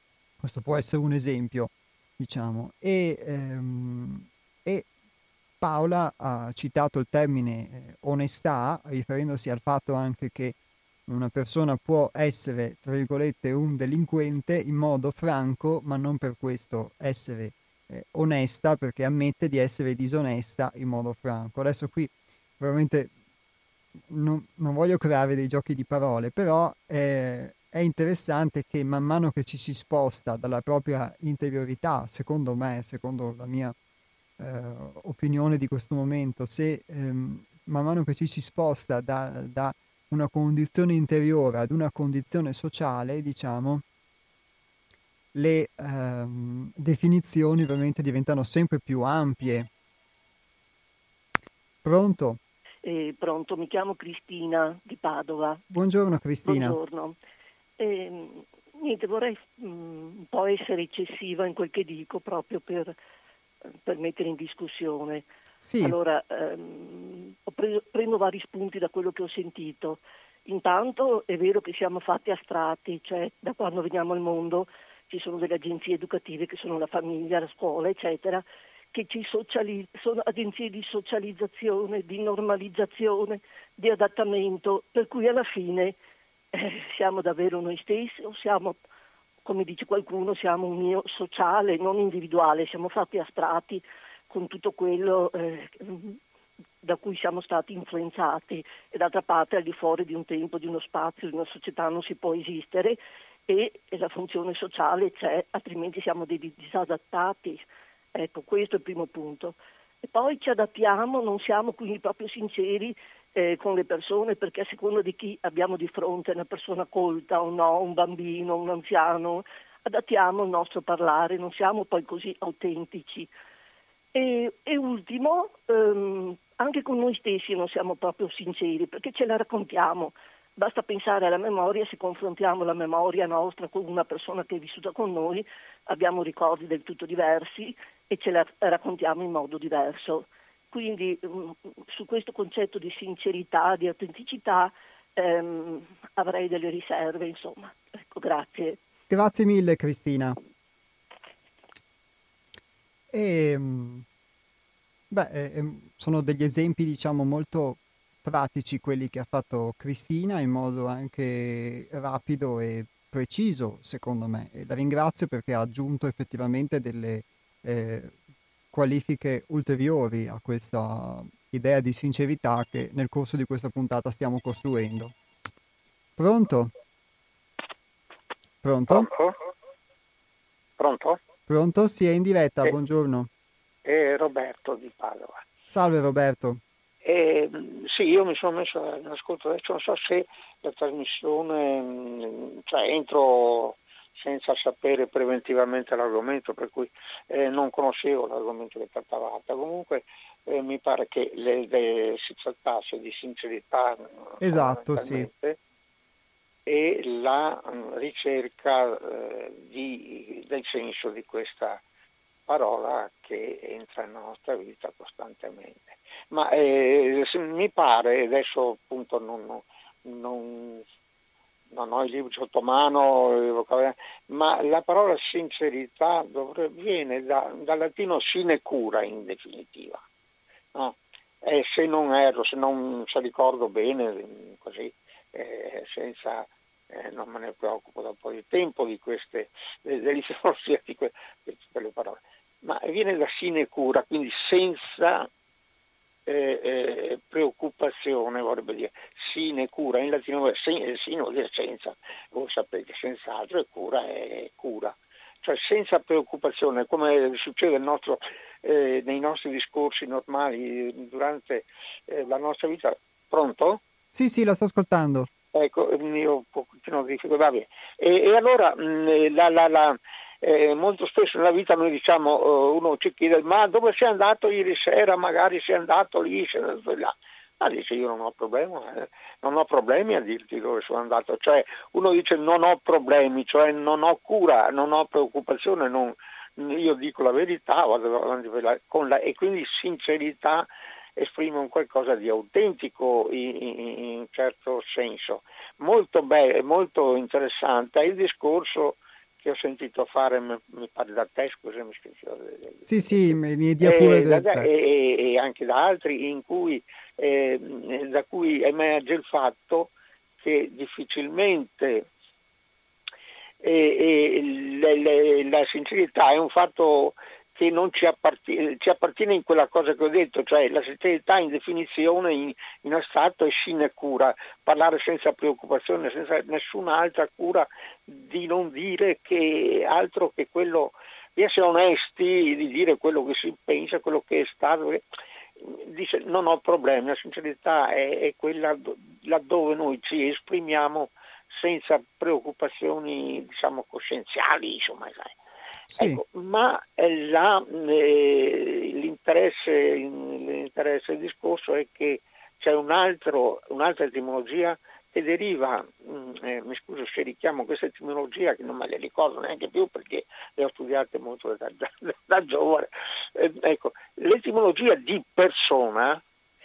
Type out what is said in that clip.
Questo può essere un esempio, diciamo. E, ehm, e Paola ha citato il termine eh, onestà, riferendosi al fatto anche che una persona può essere, tra virgolette, un delinquente in modo franco, ma non per questo essere eh, onesta, perché ammette di essere disonesta in modo franco. Adesso qui veramente non, non voglio creare dei giochi di parole, però eh, è interessante che man mano che ci si sposta dalla propria interiorità, secondo me, secondo la mia eh, opinione di questo momento, se ehm, man mano che ci si sposta da, da, una condizione interiore ad una condizione sociale, diciamo, le ehm, definizioni ovviamente diventano sempre più ampie. Pronto? Eh, pronto, mi chiamo Cristina di Padova. Buongiorno Cristina. Buongiorno. Eh, niente, vorrei mh, mm, un po' essere eccessiva in quel che dico proprio per per mettere in discussione. Sì. Allora, ehm, preso, prendo vari spunti da quello che ho sentito. Intanto è vero che siamo fatti astratti, cioè da quando veniamo al mondo ci sono delle agenzie educative che sono la famiglia, la scuola, eccetera, che ci socializzano, sono agenzie di socializzazione, di normalizzazione, di adattamento, per cui alla fine eh, siamo davvero noi stessi o siamo come dice qualcuno, siamo un io sociale, non individuale, siamo fatti astratti con tutto quello eh, da cui siamo stati influenzati e d'altra parte al di fuori di un tempo, di uno spazio, di una società non si può esistere e, e la funzione sociale c'è, altrimenti siamo dei disadattati. Ecco, questo è il primo punto. E poi ci adattiamo, non siamo quindi proprio sinceri eh, con le persone perché a seconda di chi abbiamo di fronte, una persona colta o no, un bambino, un anziano, adattiamo il nostro parlare, non siamo poi così autentici. E, e ultimo, ehm, anche con noi stessi non siamo proprio sinceri perché ce la raccontiamo. Basta pensare alla memoria, se confrontiamo la memoria nostra con una persona che è vissuta con noi, abbiamo ricordi del tutto diversi e ce la raccontiamo in modo diverso. Quindi mm, su questo concetto di sincerità, di autenticità, ehm, avrei delle riserve, insomma. Ecco, grazie. Grazie mille Cristina. E, ehm, beh, eh, ehm, sono degli esempi, diciamo, molto pratici quelli che ha fatto Cristina in modo anche rapido e preciso, secondo me. E la ringrazio perché ha aggiunto effettivamente delle, eh, qualifiche ulteriori a questa idea di sincerità che nel corso di questa puntata stiamo costruendo. Pronto? Pronto? Pronto? Pronto? Si è in diretta, eh, buongiorno. È Roberto di Padova. Salve Roberto. Eh, sì, io mi sono messo all'ascolto adesso, non so se la trasmissione, mm, cioè entro senza sapere preventivamente l'argomento, per cui eh, non conoscevo l'argomento che trattavate. Comunque eh, mi pare che le, le, si trattasse di sincerità esatto, sì. e la mm, ricerca eh, di, del senso di questa parola che entra nella nostra vita costantemente. Ma eh, mi pare, adesso appunto non, non non ho i libri sotto mano, ma la parola sincerità viene da, dal latino sinecura in definitiva. No? E se non erro, se non se ricordo bene, così, eh, senza, eh, non me ne preoccupo da un po' di tempo di queste, dell'etimologia di, que, di quelle parole, ma viene da sinecura, quindi senza eh, eh, preoccupazione, vorrebbe dire, sine cura, in latino sine, sine vuol dire senza, voi sapete, senz'altro e cura è cura, cioè senza preoccupazione, come succede nostro, eh, nei nostri discorsi normali durante eh, la nostra vita. Pronto? Sì, sì, la sto ascoltando. Ecco, io un pochettino di difficoltà. E, e allora mh, la, la, la eh, molto spesso nella vita noi diciamo, uh, uno ci chiede ma dove sei andato ieri sera, magari sei andato lì, sei andato là. Ma dice io non ho problema, eh, non ho problemi a dirti dove sono andato, cioè uno dice non ho problemi, cioè non ho cura, non ho preoccupazione, non, io dico la verità la, e quindi sincerità esprime un qualcosa di autentico in, in, un certo senso. Molto, be- molto interessante è il discorso che ho sentito fare, mi pare da te, scusami. Sì, sì, mi dia pure e, del da, e, e, anche da altri, in cui, eh, da cui emerge il fatto che difficilmente eh, le, le, la sincerità è un fatto che non ci appartiene, ci appartiene, in quella cosa che ho detto, cioè la sincerità in definizione in, in astratto è sinecura, parlare senza preoccupazione, senza nessuna altra cura di non dire che altro che quello, di essere onesti, di dire quello che si pensa, quello che è stato. Dice non ho problemi, la sincerità è, è quella laddove noi ci esprimiamo senza preoccupazioni diciamo coscienziali, insomma, sai sì. Ecco, ma la, eh, l'interesse, l'interesse, del discorso è che c'è un altro, un'altra etimologia che deriva, mh, mm, eh, mi scuso se richiamo questa etimologia che non me le ricordo neanche più perché le ho studiate molto da, da, da giovane, eh, ecco, l'etimologia di persona